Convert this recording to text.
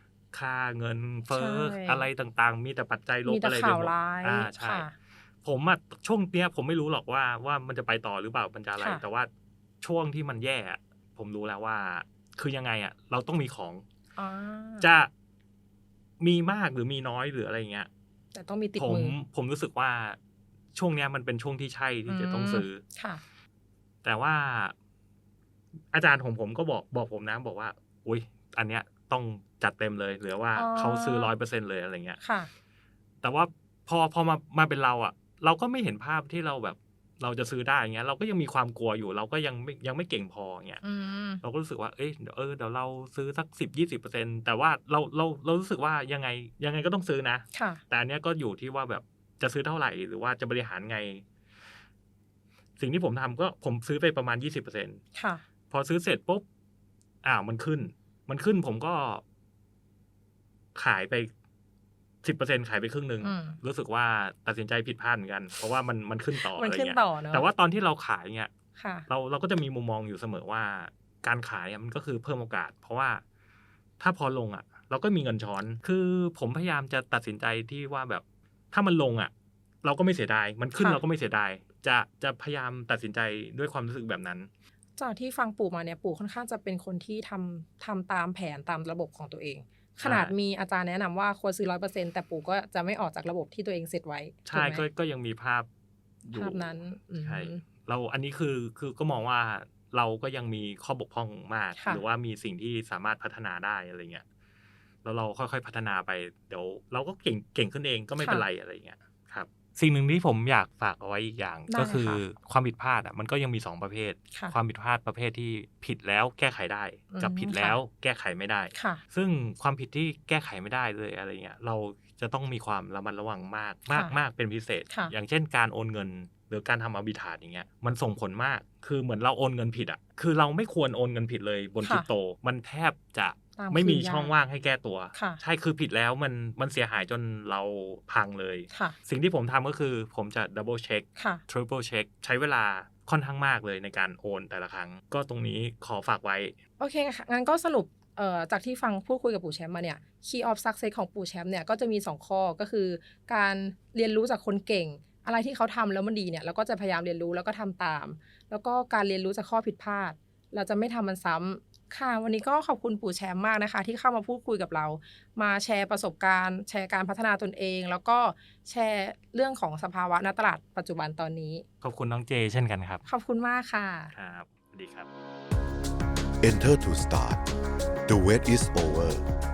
ค่าเงินเฟ้อใช่อะไรต่างๆ มีแต่ปัจจัยลบมีแต่อะไรไปข่าวหมดร้ายอ่าใช่ค่ะผมอะช่วงเนี้ยผมไม่รู้หรอกว่าว่ามันจะไปต่อหรือเปล่ามันจะอะไรค่ะแต่ว่าช่วงที่มันแย่อะผมรู้แล้วว่า คือยังไงอะเราต้องมีของอ่าจะมีมากหรือมีน้อยหรืออะไรเงี้ย แต่ต้องมีติดผมมือผมรู้สึกว่าช่วงเนี้ยมันเป็นช่วงที่ใช่ที่จะต้องซื้ออค่ะ แต่ว่า อาจารย์ของผมก็บอกบอกผมนะบอกว่า อุ้ยอันเนี้ยต้องจัดเต็มเลยหรือว่าอ๋อเขาซื้อร้อยเปอร์เซ็นเลยอะไรเงี้ยค่ะ แต่ว่าพอพอมามาเป็นเราอะ เราก็ไม่เห็นภาพที่เราแบบ เราจะซื้อได้อย่างเงี้ยเราก็ยังมีความกลัวอยู่ เราก็ยังไม่ยังไม่เก่งพออย่างเงี้ยอืมเราก็รู้สึกว่าเอ้ยเดี๋ยวเออเดี๋ยวเราซื้อสักสิบยี่สิบเปอร์เซ็นแต่ว่าเราเราเรารู้สึกว่ายังไงยังไงก็ต้องซื้อนะค่ะแต่อันเนี้ยก็อยู่ที่ว่าแบบจะซื้อเท่าไหร่หรือว่าจะบริหารไง สิ่งที่ผมทำก็ผมซื้อไปประมาณยี่สิบเปอร์เซ็นค่ะพอซื้อเสร็จปุ๊บอ้าวมันขึ้น มันขึ้นผมก็ขายไป สิบเปอร์เซ็นขายไปครึ่งหนึ่งอืมรู้สึกว่าตัดสินใจผิดพลาดเหมือนกัน เพราะว่ามันมันขึ้นต่อมันอะไรขึ้นเงี้ยต่อเนอะแต่ว่าตอนที่เราขายเนี่ยค่ะเราเราก็จะมีมุมมองอยู่เสมอว่า การขายอะมันก็คือเพิ่มโอกาส เพราะว่าถ้าพอลงอะ เราก็มีเงินช้อน คือผมพยายามจะตัดสินใจที่ว่าแบบถ้ามันลงอะ เราก็ไม่เสียดาย มันขึ้นค่ะเราก็ไม่เสียดาย จะจะพยายามตัดสินใจด้วยความรู้สึกแบบนั้น จากที่ฟังปู่มาเนี่ยปู่ค่อนข้างจะเป็นคนที่ทำทำตามแผนตามระบบของตัวเอง ขนาดมีอาจารย์แนะนำว่าควรซื้อร้อยเปอร์เซ็นแต่ปู่ก็จะไม่ออกจากระบบที่ตัวเองเซตไว้ ใช่ถูก็ไหมก็ยังมีภาพอยู่ภาพนั้นอืมใช่เราอันนี้คือคือก็มองว่าเราก็ยังมีข้อบกพร่องมากค่ะหรือว่ามีสิ่งที่สามารถพัฒนาได้อะไรเงี้ยแล้วเราค่อยๆพัฒนาไป เดี๋ยว เราก็เก่งเก่งขึ้นเองก็ไม่เป็นค่ะไรอะไรอย่างเงี้ยครับ สิ่งหนึ่งที่ผมอยากฝากเอาไว้อีกอย่างได้ก็คือค่ะความผิดพลาดอะมันก็ยังมีสองประเภทค่ะความผิดพลาดประเภทที่ผิดแล้วแก้ไขได้ กับอืมผิดค่ะแล้วแก้ไขไม่ได้ค่ะซึ่งความผิดที่แก้ไขไม่ได้เลยอะไรเงี้ยเราจะต้องมีความระมัดระวังมากมากค่ะมากเป็นพิเศษค่ะอย่างเช่นการโอนเงิน หรือการทำอาบิทาอย่างเงี้ยมันส่งผลมากคือเหมือนเราโอนเงินผิดอะคือเราไม่ควรโอนเงินผิดเลยบนค่ะคริปโต มันแทบจะ ตามไม่มีคืนยากช่องว่างให้แก้ตัวค่ะใช่คือผิดแล้วมันมันเสียหายจนเราพังเลยค่ะสิ่งที่ผมทำก็คือผมจะดับเบิลเช็คค่ะ triple check ใช้เวลาค่อนข้างมากเลยในการโอนแต่ละครั้ง ก็ตรงนี้ขอฝากไว้ โอเคค่ะงั้นก็สรุปเอ่อจากที่ฟังพูดคุยกับปู่แชมป์มาเนี่ย Key of Success ของปู่แชมป์เนี่ยก็จะมี 2 ข้อก็คือ การเรียนรู้จากคนเก่ง อะไรที่เขาทำแล้วมันดีเนี่ยเราก็จะพยายามเรียนรู้แล้วก็ทำตาม แล้วก็การเรียนรู้จากข้อผิดพลาด เราจะไม่ทำมันซ้ำค่ะ วันนี้ก็ขอบคุณปู่แชมป์มากนะคะ ที่เข้ามาพูดคุยกับเรา มาแชร์ประสบการณ์ แชร์การพัฒนาตนเอง แล้วก็แชร์เรื่องของสภาวะณตลาดปัจจุบันตอนนี้ ขอบคุณน้องเจเช่นกันครับ ขอบคุณมากค่ะ ครับสวัสดีครับ Enter to start. The wait is over.